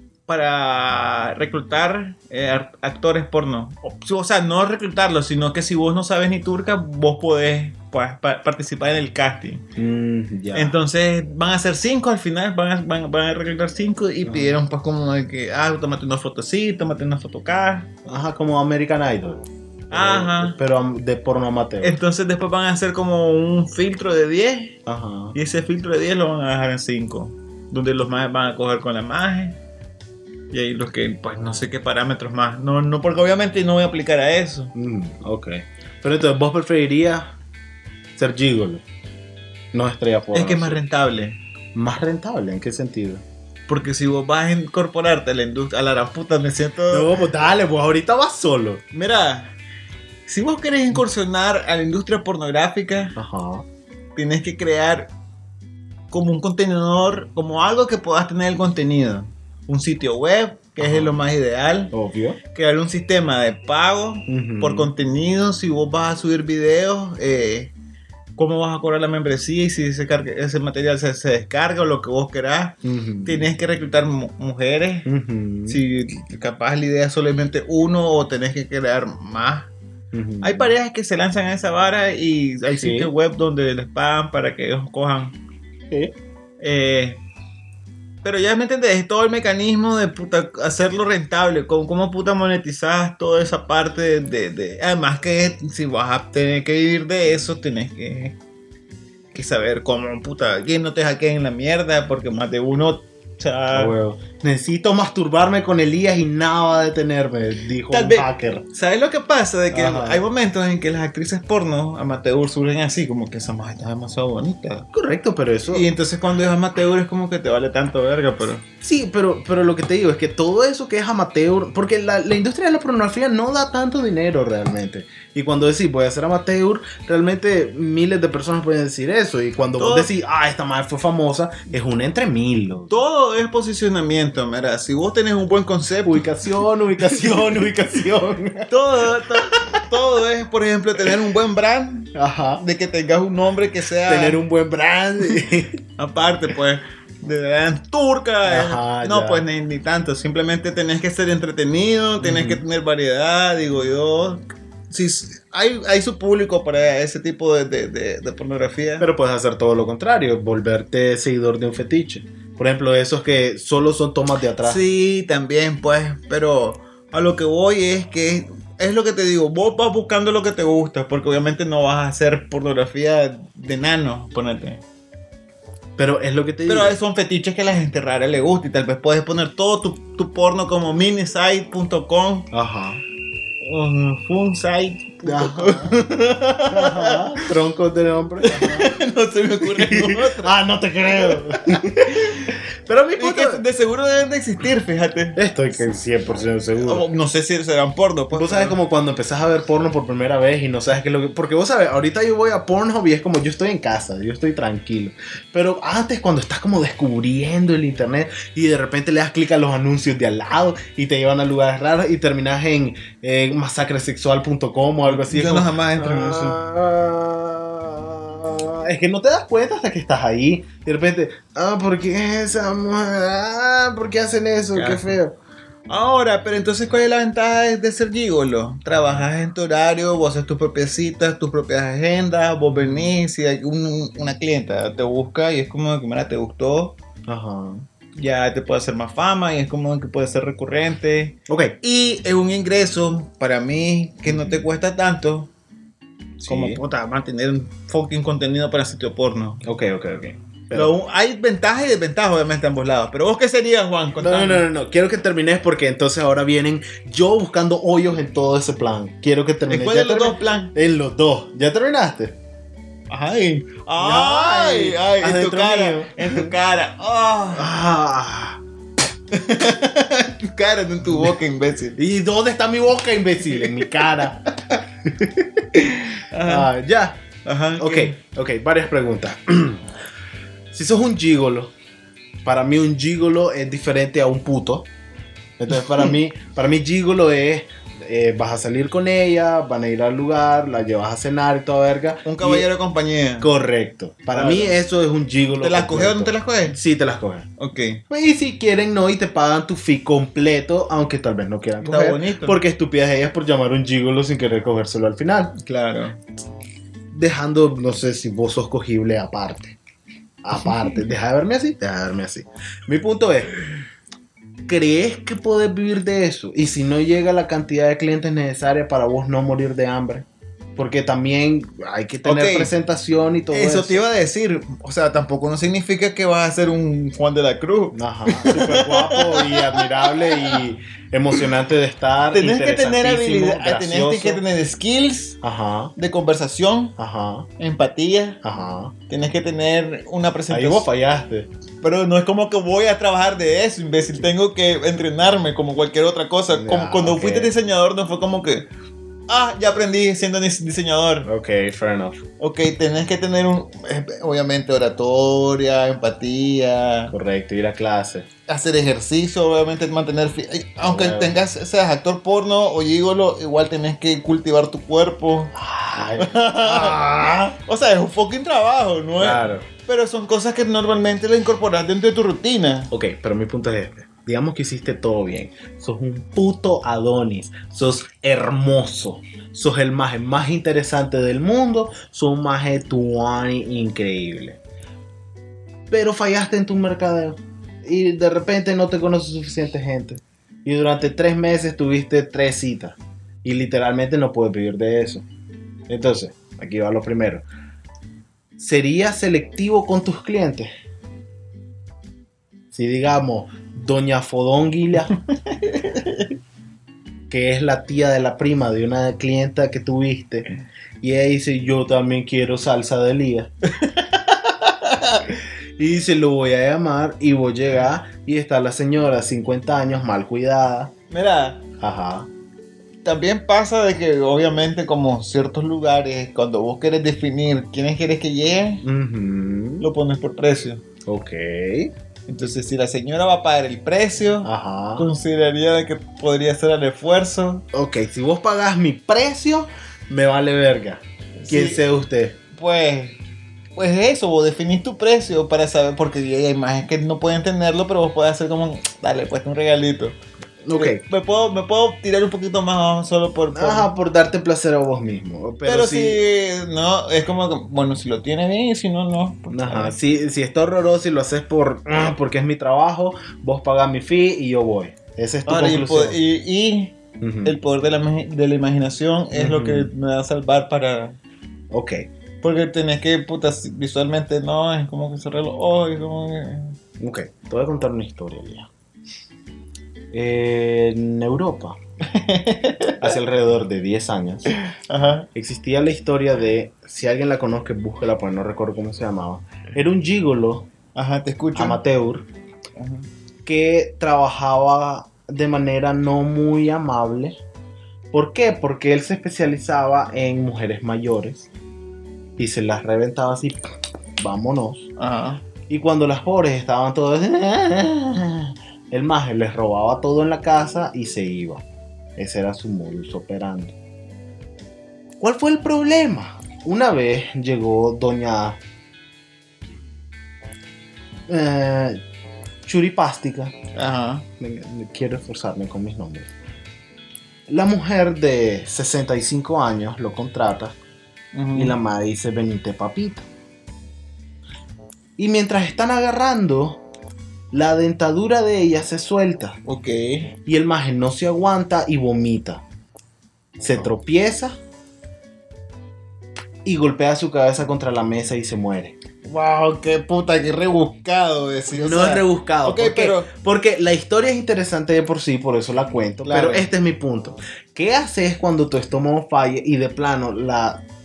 para reclutar eh, ar- actores porno. O, o sea, no reclutarlos, sino que si vos no sabes ni turca, vos podés pues, pa- participar en el casting. Mm, ya. Entonces van a ser cinco al final, van a, van, van a reclutar cinco y Ajá. pidieron pues como de que, ah, tómate una foto así, tómate una foto acá. Ajá, como American Idol. Eh, Ajá. Pero am- de porno amateur. Entonces después van a hacer como un filtro de 10 Ajá. Y ese filtro de 10 lo van a dejar en 5. Donde los más van a coger con la magia. Y ahí los que, pues no sé qué parámetros más. No, no, porque obviamente no voy a aplicar a eso. Mm, ok. Pero entonces, ¿vos preferirías ser gigolo? No estrella porno. es que es más sí. rentable. Más rentable. ¿En qué sentido? Porque si vos vas a incorporarte a la industria, a la gran puta, me siento. No, pues dale, pues ahorita vas solo. Mira, si vos querés incursionar a la industria pornográfica, Ajá. tienes que crear como un contenedor, como algo que puedas tener el contenido. Un sitio web, que Ajá. es lo más ideal. Obvio. Crear un sistema de pago. Ujú. por contenido, si vos vas a subir videos, eh, cómo vas a cobrar la membresía y si ese, carga- ese material se, se descarga o lo que vos querás. Ujú. Tenés que reclutar mu- mujeres. Ujú. Si capaz la idea es solamente uno o tenés que crear más. Ujú. Hay parejas que se lanzan a esa vara y hay Sí. sitios web donde les pagan para que ellos cojan Sí. eh, pero ya me entendés, todo el mecanismo de puta, hacerlo rentable, con cómo puta monetizas toda esa parte de, de- de- Además que si vas a tener que vivir de eso, tenés que, que saber cómo puta, que no te hackeen la mierda, porque más de uno... o sea, Ah, huevo. Necesito masturbarme con Elías y nada va a detenerme, dijo Tal un vez- hacker. ¿Sabes lo que pasa? De que Ajá. hay momentos en que las actrices porno amateur surgen así, como que esa maja está demasiado bonita. Correcto, pero eso. Y entonces cuando es amateur es como que te vale tanto verga, pero... Sí, pero, pero lo que te digo es que todo eso que es amateur, porque la, la industria de la pornografía no da tanto dinero realmente. Y cuando decís voy a ser amateur, realmente miles de personas pueden decir eso. Y cuando Todo- vos decís, ah, esta madre fue famosa, es una entre mil. loco. Todo es posicionamiento, mira. Si vos tenés un buen concepto, Ubicación, ubicación, ubicación. todo, to- todo es, por ejemplo, tener un buen brand, Ajá. de que tengas un nombre que sea Tener un buen brand. aparte, pues, de brand turca. Ajá, eh. no, ya. pues ni, ni tanto. Simplemente tenés que ser entretenido, tenés que Ujú. tener variedad, digo yo. Si s- hay, hay su público para ese tipo de, de- de- de pornografía. Pero puedes hacer todo lo contrario, volverte seguidor de un fetiche. Por ejemplo, esos que solo son tomas de atrás. Sí, también, pues, pero a lo que voy es que es lo que te digo, vos vas buscando lo que te gusta, porque obviamente no vas a hacer pornografía de nano, ponete. Pero es lo que te digo. Pero son fetiches que a la gente rara le gusta y tal vez puedes poner todo tu, tu porno como minisite.com Ajá. o funsite.com. Ajá. Troncos de hombre. No se me ocurre ningún otro. Ah, no te creo. Pero mi Y punto. que de seguro deben de existir, fíjate. Estoy que 100% seguro. O No sé si serán porno, pues. Vos sabes como cuando empezás a ver porno por primera vez y no sabes qué es lo que... Porque vos sabes, ahorita yo voy a Pornhub y es como yo estoy en casa, yo estoy tranquilo. Pero antes cuando estás como descubriendo el internet y de repente le das clic a los anuncios de al lado y te llevan a lugares raros y terminas en eh, masacresexual.com o algo así. es Yo como, no jamás entro en eso. Ah, Es que no te das cuenta hasta que estás ahí. Y de repente, ah, ¿por qué esa mujer? Ah, ¿por qué hacen eso? Qué Qué asco. feo. Ahora, pero entonces, ¿cuál es la ventaja de, de ser gigolo? Trabajas en tu horario, vos haces tus propias citas, tus propias agendas, vos venís y hay un- una clienta te busca y es como que, mira, te gustó, Ajá. ya te puede hacer más fama y es como que puede ser recurrente. Ok. Y es un ingreso para mí que no te cuesta tanto como Sí. puta, mantener un fucking contenido para sitio porno. Ok, ok, ok. Pero aún hay ventajas y desventajas, obviamente, en ambos lados. Pero vos, ¿qué serías, Juan? No, no, no, no, no, quiero que termines porque entonces ahora vienen yo buscando hoyos en todo ese plan. Quiero que termines. ¿Cuál Ya de los termi- dos plan? En los dos. ¿Ya terminaste? Ay, ay, ay, en tu adentro cara, mío. en tu cara, ah, Ah, en tu cara, no en tu boca, imbécil. ¿Y dónde está mi boca, imbécil? En mi cara. Ajá, Ah, ya. ajá. Ok, ¿qué? ok, varias preguntas. si sos un gigolo, para mí un gigolo es diferente a un puto. Entonces para mí, para mí gigolo es eh, vas a salir con ella, van a ir al lugar, la llevas a cenar y toda verga. Un Y- caballero de compañía. correcto. Para Claro. mí eso es un gigolo. ¿Te las coges o no te completo. las coges? Sí, te las cogen. Ok. Y si quieren no y te pagan tu fee completo, aunque tal vez no quieran Está coger. bonito. Porque estúpidas ellas por llamar un gigolo sin querer cogérselo al final Claro. dejando, no sé si vos sos cogible aparte. Aparte, deja de verme así, deja de verme así. Mi punto es, ¿crees que podés vivir de eso? Y si no llega la cantidad de clientes necesaria para vos no morir de hambre, porque también hay que tener Ok. presentación y todo eso. Eso te iba a decir. O sea, tampoco no significa que vas a ser un Juan de la Cruz. Ajá, súper guapo y admirable y emocionante de estar. Tenés que tener interesantísimo, habilidad, tenés que gracioso. tener skills Ajá, de conversación, ajá, empatía, ajá. tenés que tener una Ahí vos presentación. fallaste. Pero no es como que voy a trabajar de eso, imbécil. Tengo que entrenarme como cualquier otra cosa. Como Ah, cuando ok. fuiste diseñador no fue como que, ah, ya aprendí siendo dis- diseñador. Ok, fair enough. Ok, tenés que tener un, eh, obviamente oratoria, empatía, Correcto, ir a clase. hacer ejercicio, obviamente mantener... fi- eh, Aunque Claro. tengas, seas actor porno o gigolo, igual tenés que cultivar tu cuerpo. Ah, Ay, O sea, es un fucking trabajo, ¿no? es? claro. Pero son cosas que normalmente le incorporas dentro de tu rutina. Ok, pero mi punto es este. Digamos que hiciste todo bien. Sos un puto Adonis. Sos hermoso. Sos el maje más interesante del mundo. Sos un maje tuani increíble. Pero fallaste en tu mercadeo. Y de repente no te conoce suficiente gente. Y durante tres meses tuviste tres citas. Y literalmente no puedes vivir de eso. Entonces, aquí va lo primero. ¿Serías selectivo con tus clientes? si digamos Doña Fodonguila, que es la tía de la prima de una clienta que tuviste, y ella dice, yo también quiero salsa de lía. y se lo voy a llamar y voy a llegar y está la señora 50 años mal cuidada. Mira, Ajá. también pasa de que obviamente como ciertos lugares, cuando vos querés definir quiénes querés que lleguen, Ujú. lo pones por precio. Ok. Entonces, si la señora va a pagar el precio, Ajá. consideraría de que podría ser el esfuerzo. Ok, si vos pagás mi precio, me vale verga. Quien Sí, sea usted. Pues, pues eso, vos definís tu precio para saber, porque hay imágenes que no pueden tenerlo, pero vos podés hacer como, dale, pues un regalito. Ok. Me puedo, me puedo tirar un poquito más abajo solo por... por- Ajá, por darte placer a vos mismo. Pero, pero si... si, no, es como, que, bueno, si lo tiene bien y si no, no. pues, ajá, si, si está horroroso y lo haces por ah, porque es mi trabajo, vos pagás mi fee y yo voy. Esa es tu Ahora, y, el conclusión. poder, y- y Ujú. el poder de la, imagi- de la imaginación es lo que Ujú. me va a salvar para... Ok. Porque tenés que, puta, si- visualmente no, es como que cerrar los ojos, es como que... Ok, te voy a contar una historia, Lía. Eh, en Europa, hace alrededor de 10 años, Ajá. existía la historia de, si alguien la conoce, búsquela, porque no recuerdo cómo se llamaba. Era un gigolo Ajá, te escucho. amateur Ujú. que trabajaba de manera no muy amable. ¿Por qué? Porque él se especializaba en mujeres mayores y se las reventaba así, vámonos. Ajá. Y cuando las pobres estaban todas, el maje les robaba todo en la casa y se iba. Ese era su modus operandi. ¿Cuál fue el problema? Una vez llegó doña eh, Churipástica Ajá. me- me- quiero esforzarme con mis nombres. La mujer de 65 años lo contrata Ujú. y la madre dice, venite papito. Y mientras están agarrando, la dentadura de ella se suelta Ok. y el maje no se aguanta y vomita. Se Oh. tropieza y golpea su cabeza contra la mesa y se muere. Wow, qué puta, qué rebuscado decir. o no sea, es rebuscado. Ok, ¿por qué? pero. Porque la historia es interesante de por sí, por eso la cuento. Claro. Pero este es mi punto. ¿Qué haces cuando tu estómago falle y de plano la